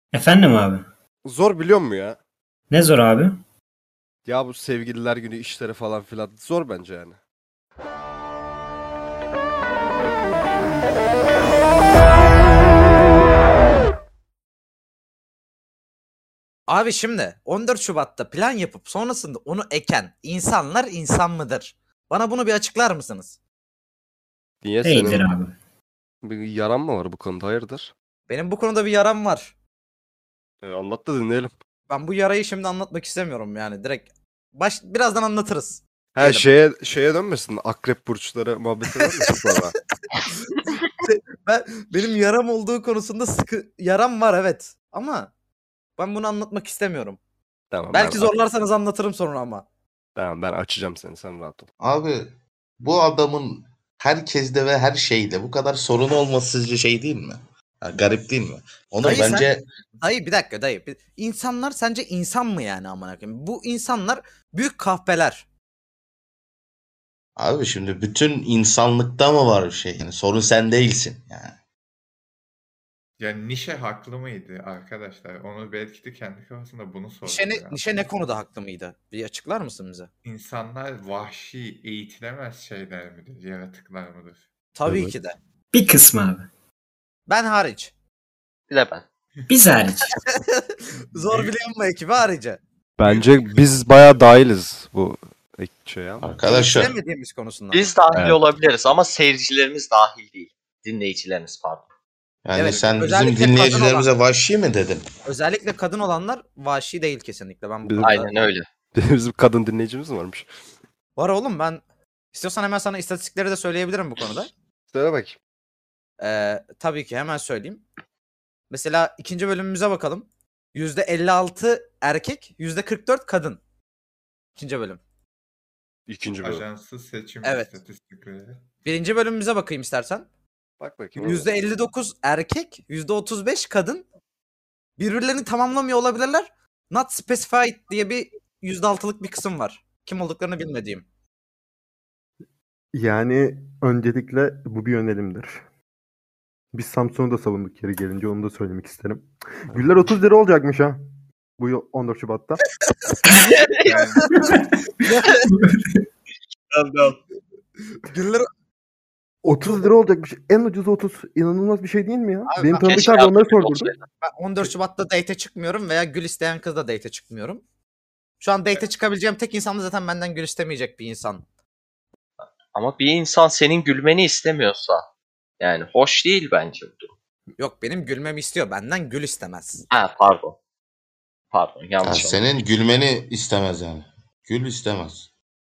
Efendim abi. zor biliyor musun ya? Ne zor abi? Ya bu sevgililer günü işleri falan filan zor bence yani. Abi şimdi 14 Şubat'ta plan yapıp sonrasında onu eken insanlar insan mıdır? Bana bunu bir açıklar mısınız? Niye Değildir senin abi. bir yaran mı var bu konuda hayırdır? Benim bu konuda bir yaram var. E, anlat da dinleyelim. Ben bu yarayı şimdi anlatmak istemiyorum yani direkt. Baş, birazdan anlatırız. Ha Dinleyelim. şeye şeye dönmesin. Akrep burçları muhabbeti dönmesin sonra. Ben benim yaram olduğu konusunda sıkı yaram var evet. Ama ben bunu anlatmak istemiyorum. tamam. Belki ben- zorlarsanız anlatırım sonra ama. Tamam ben açacağım seni. Sen rahat ol. Abi bu adamın herkeste ve her şeyde bu kadar sorun olması sizce şey değil mi? Ya, garip değil mi? Onu Dayı sen- bence Dayı bir dakika dayı. Bir- İnsanlar sence insan mı yani amına koyayım? Bu insanlar büyük kahpeler. abi şimdi bütün insanlıkta mı var bir şey? Yani sorun sen değilsin yani. Ya Nişe haklı mıydı arkadaşlar? Onu belki de kendi kafasında bunu sordu. Nişe ne, ya. Nişe ne konuda haklı mıydı? Bir açıklar mısın bize? İnsanlar vahşi, eğitilemez şeyler midir, yaratıklar mıdır? Tabii Evet. ki de. Bir kısmı abi. Ben hariç. Bir de ben. Biz hariç. Zor Büyük- biliyor mu ekibi harici? Bence biz bayağı dahiliz bu şey ama. Arkadaşlar Bilemediğimiz konusunda. Biz dahil Evet. olabiliriz ama seyircilerimiz dahil değil. Dinleyicilerimiz pardon. yani Evet, sen bizim özellikle kadın dinleyicilerimize vahşi mi dedin? Özellikle kadın olanlar vahşi değil kesinlikle. Ben bu Biz- konuda- Aynen öyle. Bizim kadın dinleyicimiz mi varmış? Var oğlum ben istiyorsan hemen sana istatistikleri de söyleyebilirim bu konuda. Söyle bak. Ee, tabii ki hemen söyleyeyim. Mesela ikinci bölümümüze bakalım. %56 erkek, %44 kadın. İkinci bölüm. İkinci bölüm. Ajanssız seçim Evet. istatistikleri. Birinci bölümümüze bakayım istersen. Bak bakayım. %59 erkek, %35 kadın. Birbirlerini tamamlamıyor olabilirler. Not specified diye bir %6'lık bir kısım var. Kim olduklarını bilmediğim. Yani öncelikle bu bir önerimdir. Biz Samsun'u da savunduk yeri gelince onu da söylemek isterim. Güller 30 lira olacakmış ha. Bu yıl 14 Şubat'ta. Yani Güller 30 lira olacakmış. En ucuz 30. İnanılmaz bir şey değil mi ya? Abi Benim bak, tanıdık Keşke abi onları yardımcı sordurdum. olsaydı. Ben 14 Şubat'ta date çıkmıyorum veya gül isteyen kızla date çıkmıyorum. Şu an date çıkabileceğim tek insan da zaten benden gül istemeyecek bir insan. Ama bir insan senin gülmeni istemiyorsa yani hoş değil bence bu durum. Yok benim gülmemi istiyor. Benden gül istemez. Ha pardon. Pardon Ya yanlış oldu. senin gülmeni istemez yani. Gül istemez.